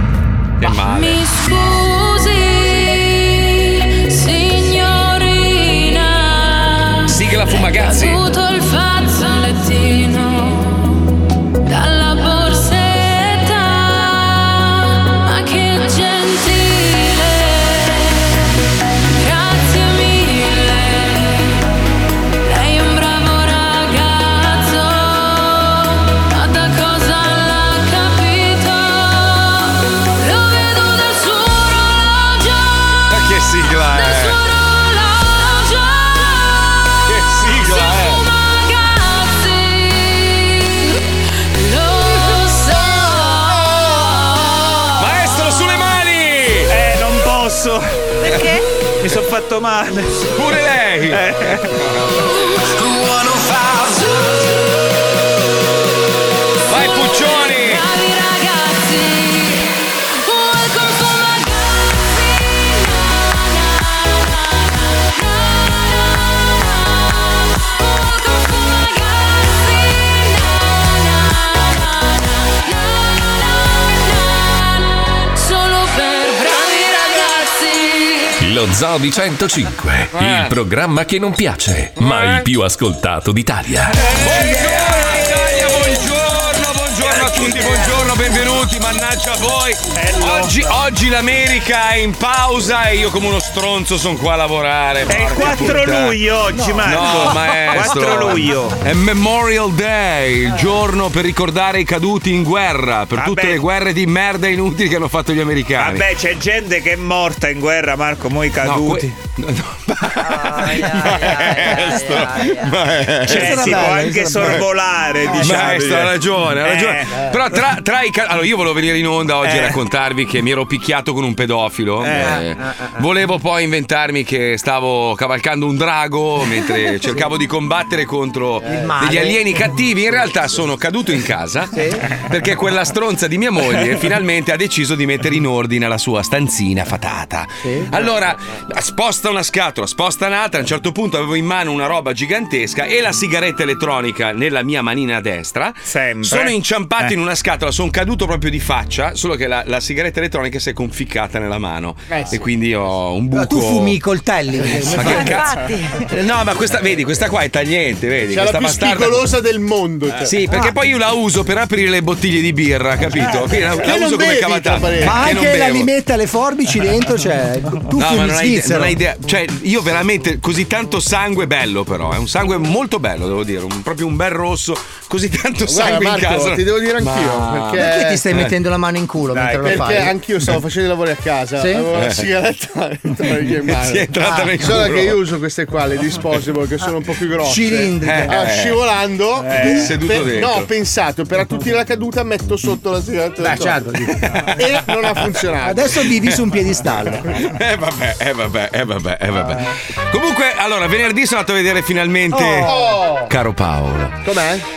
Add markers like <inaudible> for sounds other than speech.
Che male. Mi scusi, signorina. Sigla Fumagazzi. È caduto il fazzolettino dalla borsetta. Ma che gentile, grazie mille. Lei è un bravo ragazzo, ma da cosa l'ha capito? Lo vedo dal suo orologio, Ma che sigla dal suo è? orologio. Che sigla Siamo è? ragazzi, lo so. Maestro sulle mani! Eh, non posso. Perché? Mi sono fatto male. Eh. Pure lei! Vai Puccioni! Bravi ragazzi, welcome for my Solo per bravi ragazzi. Lo Zoo di 105, Eh. il programma che non piace, ma il più ascoltato d'Italia. Buongiorno Italia, buongiorno, buongiorno a tutti, buongiorno, benvenuti, mannaggia a voi. Oggi, oggi l'America è in pausa e io come uno stronzo sono qua a lavorare. È il 4 luglio oggi, Marco. No, maestro. 4 luglio. È Memorial Day, il giorno per ricordare i caduti in guerra, per Vabbè. tutte le guerre di merda inutili che hanno fatto gli americani. Vabbè, c'è gente che è morta in guerra, Marco, mo' i caduti. Maestro, cioè, Eh, si può anche sorvolare, Ah, diciamo. Maestro, ha ragione, ha Eh. ragione. Però tra, tra i ca- Allora, io volevo venire in onda oggi Eh. a raccontarvi che mi ero picchiato con un pedofilo. Eh. Eh, Volevo poi inventarmi che stavo cavalcando un drago <laughs> mentre cercavo di combattere contro Eh. degli alieni cattivi. In realtà sono caduto in casa perché quella stronza di mia <laughs> moglie finalmente ha deciso di mettere in ordine la sua stanzina fatata. Allora, sposta una scatola, sposta un'altra. A un certo punto avevo in mano una roba gigantesca e la sigaretta elettronica nella mia manina destra. Sempre. Sono inciampato Eh. in una scatola, sono caduto proprio di faccia, solo che la, la sigaretta elettronica si è conficcata nella mano. Eh E quindi ho un buco. Ma tu fumi i coltelli. Eh, Ma che cazzo? No, ma questa, vedi, questa qua è tagliente, vedi? C'è la questa più spigolosa del mondo. cioè. Sì, perché poi io la uso per aprire le bottiglie di birra, capito? Quindi la, la Eh. non uso come bevi, cavatà. tra parentesi. Ma Che non anche la bevo. limetta, le forbici dentro, cioè. Tu <laughs> No, ma fumi non hai, idea, svizzero. non hai idea. Cioè, io veramente così tanto sangue bello, però. È un sangue molto bello, devo dire. un- proprio un bel rosso. Così tanto Guarda, sangue in Marco, casa. ti devo dire anch'io. Ma- Eh. Perché, Perché ti stai mettendo la mano in culo Dai, mentre Eh. perché lo fai? Eh. anch'io stavo facendo i lavori a casa. Sì? Ah. Avevo la sigaretta <laughs> tra le mie Ti Eh. è mani. entrata nel culo. Solo che io uso queste qua, le disposable, che sono un po' più grosse. Cilindriche. Allora, scivolando, Eh, seduto dentro. no, ho pensato per attutire la caduta, metto sotto la sigaretta. Beh, certo. <laughs> E non ha funzionato. Adesso vivi su <laughs> un piedistallo. <laughs> Eh vabbè, eh vabbè, eh vabbè, eh vabbè. Comunque, allora, venerdì sono andato a vedere finalmente. Ah. Oh! Caro Paolo, Com'è?